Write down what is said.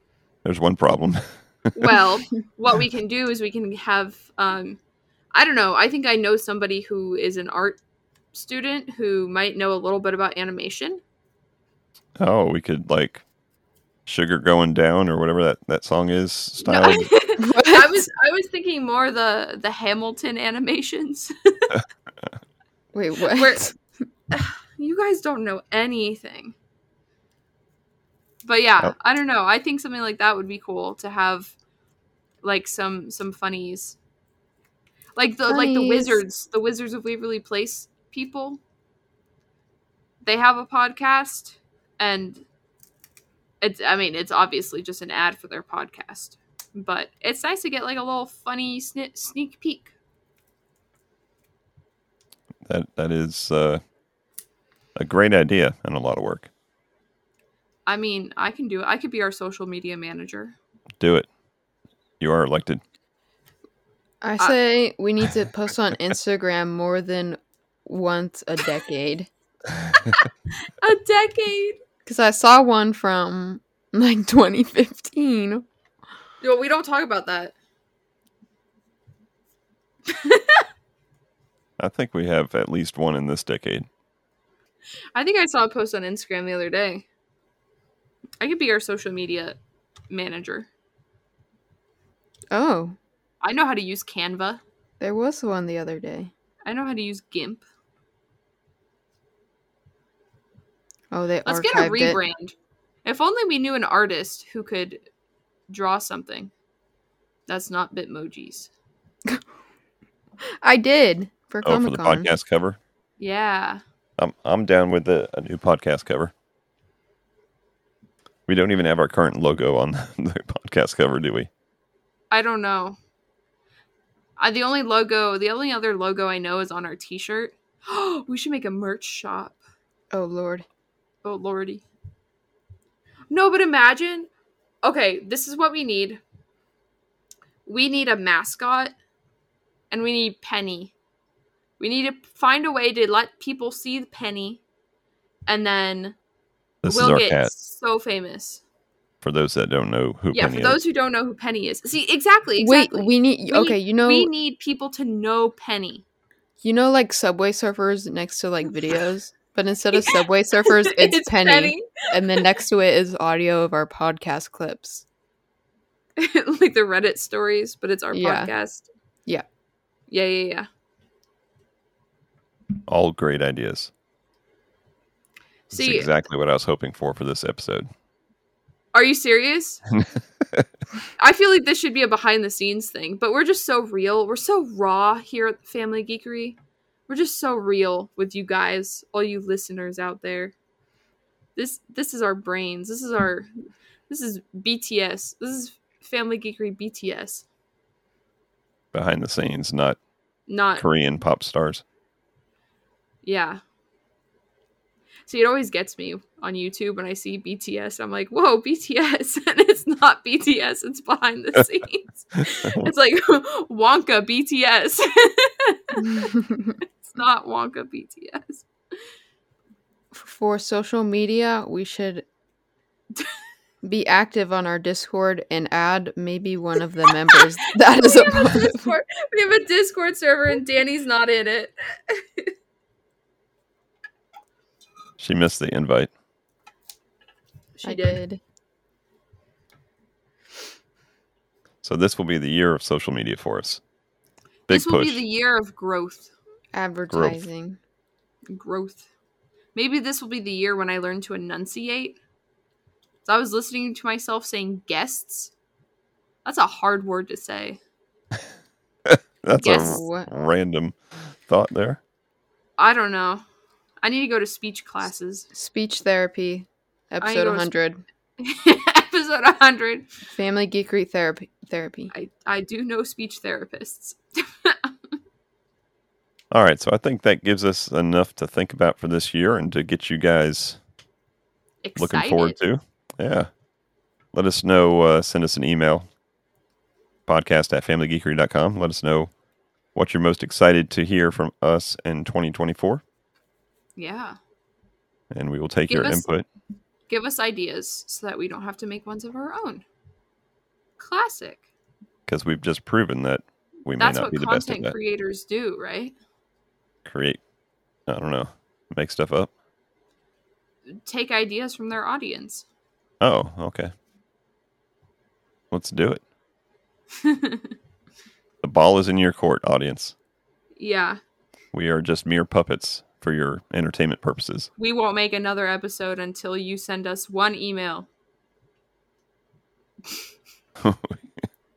there's one problem well what we can do is we can have um i don't know i think i know somebody who is an art student who might know a little bit about animation oh we could like sugar going down or whatever that that song is No, style What? i was i was thinking more the the hamilton animations Wait, what? We're- you guys don't know anything but yeah Nope. i don't know i think something like that would be cool to have like some some funnies like the like the Funnies. wizards the wizards of waverly place people they have a podcast and it's i mean it's obviously just an ad for their podcast but it's nice to get like a little funny sni- sneak peek that that is uh, a great idea and a lot of work i mean i can do it i could be our social media manager do it you are elected I I- say we need to post on Instagram more than once a decade. a decade Because I saw one from like 2015. Well, we don't talk about that. I think we have at least one in this decade. I think I saw a post on Instagram the other day. I could be our social media manager. Oh, I know how to use Canva. there was one the other day. I know how to use GIMP. Oh, they Let's archived get a it. rebrand. If only we knew an artist who could draw something. That's not Bitmojis. I did for Oh, for Comic the Con. podcast cover, Yeah. I'm I'm down with the, a new podcast cover. We don't even have our current logo on the podcast cover, do we? I don't know. I, the only logo, the only other logo I know is on our T-shirt. we should make a merch shop. Oh lord. Oh lordy. No, but imagine. Okay, this is what we need. We need a mascot, and we need Penny. We need to find a way to let people see the Penny, and then This we'll is our get cat. so famous. For those that don't know who yeah, Penny for is. those who don't know who Penny is, see exactly. exactly. Wait, we need. We okay, you know, we need people to know Penny. you know, like Subway Surfers next to like videos, but instead of Subway Surfers, it's, Penny, and then next to it is audio of our podcast clips. like the Reddit stories, but it's our Yeah. podcast. Yeah. Yeah, yeah, yeah. All great ideas. That's See, exactly what I was hoping for for this episode. are you serious? I feel like this should be a behind the scenes thing, but we're just so real. We're so raw here at Family Geekery. We're just so real with you guys, all you listeners out there. This this is our brains. This is our this is BTS. This is Family Geekery BTS. Behind the scenes, not Not Korean pop stars. Yeah. See, it always gets me on YouTube when I see BTS. I'm like, whoa, BTS. And it's not BTS, it's behind the scenes. it's like Wonka BTS. it's not Wonka BTS. for social media, we should be active on our Discord and add maybe one of the members. that is we, a have a Discord, we have a Discord server and Danny's not in it. She missed the invite. She I did. did. So this will be the year of social media for us. Big This will push. be the year of growth. advertising. growth. Maybe this will be the year when I learn to enunciate. So I was listening to myself saying guests. That's a hard word to say. That's Yes. a What? random thought there. I don't know. I need to go to speech classes. Speech therapy, episode go to sp- 100. Episode 100. Family geekery therapy. Therapy. I, I do know speech therapists. All right, so I think that gives us enough to think about for this year and to get you guys Excited. looking forward to. Yeah. Let us know, uh, send us an email, podcast at familygeekery.com. Let us know what you're most excited to hear from us in 2024, Yeah. and we will take Give your us- input. Give us ideas so that we don't have to make ones of our own. Classic. because we've just proven that we may That's not what be the best at content that. creators do, right? Create, I don't know, make stuff up. Take ideas from their audience. Oh, okay. Let's do it. The ball is in your court, audience. yeah. We are just mere puppets for your entertainment purposes. We won't make another episode until you send us one email.